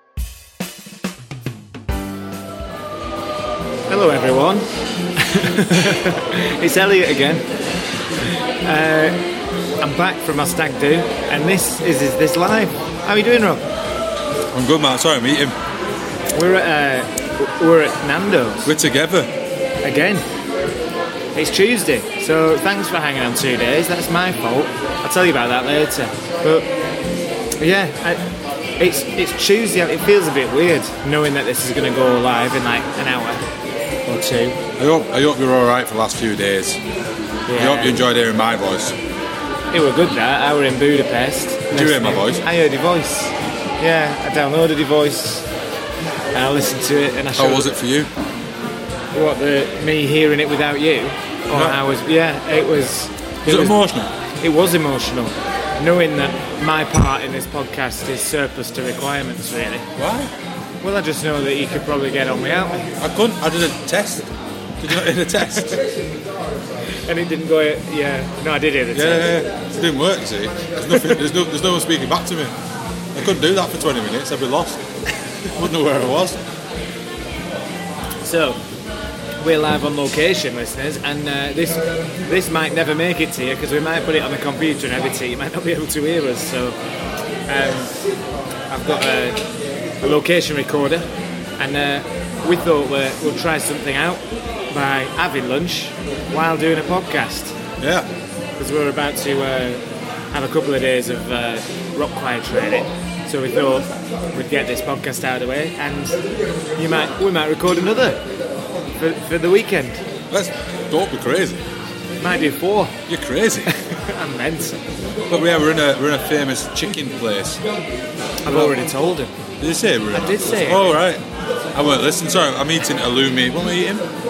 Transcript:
Hello, everyone. it's Elliot again. Uh, I'm back from my stag do, and this is is this live. How are you doing, Rob? I'm good, Matt. Sorry, I'm eating. We're at uh, we're at Nando's We're together. again. It's Tuesday, so thanks for hanging on two days. That's my fault. I'll tell you about that later. But yeah, I, it's it's Tuesday. and It feels a bit weird knowing that this is going to go live in like an hour or two. I hope, I hope you're all right for the last few days. I hope you enjoyed hearing my voice. It were good that. I were in Budapest. Did you hear my voice? I heard your voice. Yeah, I downloaded your voice and I listened to it and I showed How was it for you? what the me hearing it without you. Or No. I was yeah, it was Was it was, emotional? it was emotional. Knowing that my part in this podcast is surplus to requirements really. Why? Well I just know that you could probably get on without me. I couldn't. I did a test. Did you not hear the test? yeah, And it didn't go yeah. No I did hear the tape. yeah, yeah. It didn't work, see. There's, nothing, there's, no, there's no one speaking back to me. I couldn't do that for 20 minutes. I'd be lost. Wouldn't know where I was. So, we're live on location, listeners, and uh, this this might never make it to you because we might put it on the computer and edit it. You might not be able to hear us. So, um, I've got a, a location recorder, and uh, we thought we're, we'll try something out by having lunch while doing a podcast Yeah. because we're about to uh, have a couple of days of uh, rock choir training. So we thought we'd get this podcast out of the way, and you might we might record another for, for the weekend. Let's don't be crazy. Might do four. You're crazy. I'm meant. but yeah, we're in a we're in a famous chicken place. I've already told him. Did you say we're in I did say it. Oh right. I won't listen. Sorry, I'm eating alumi. What am I eating?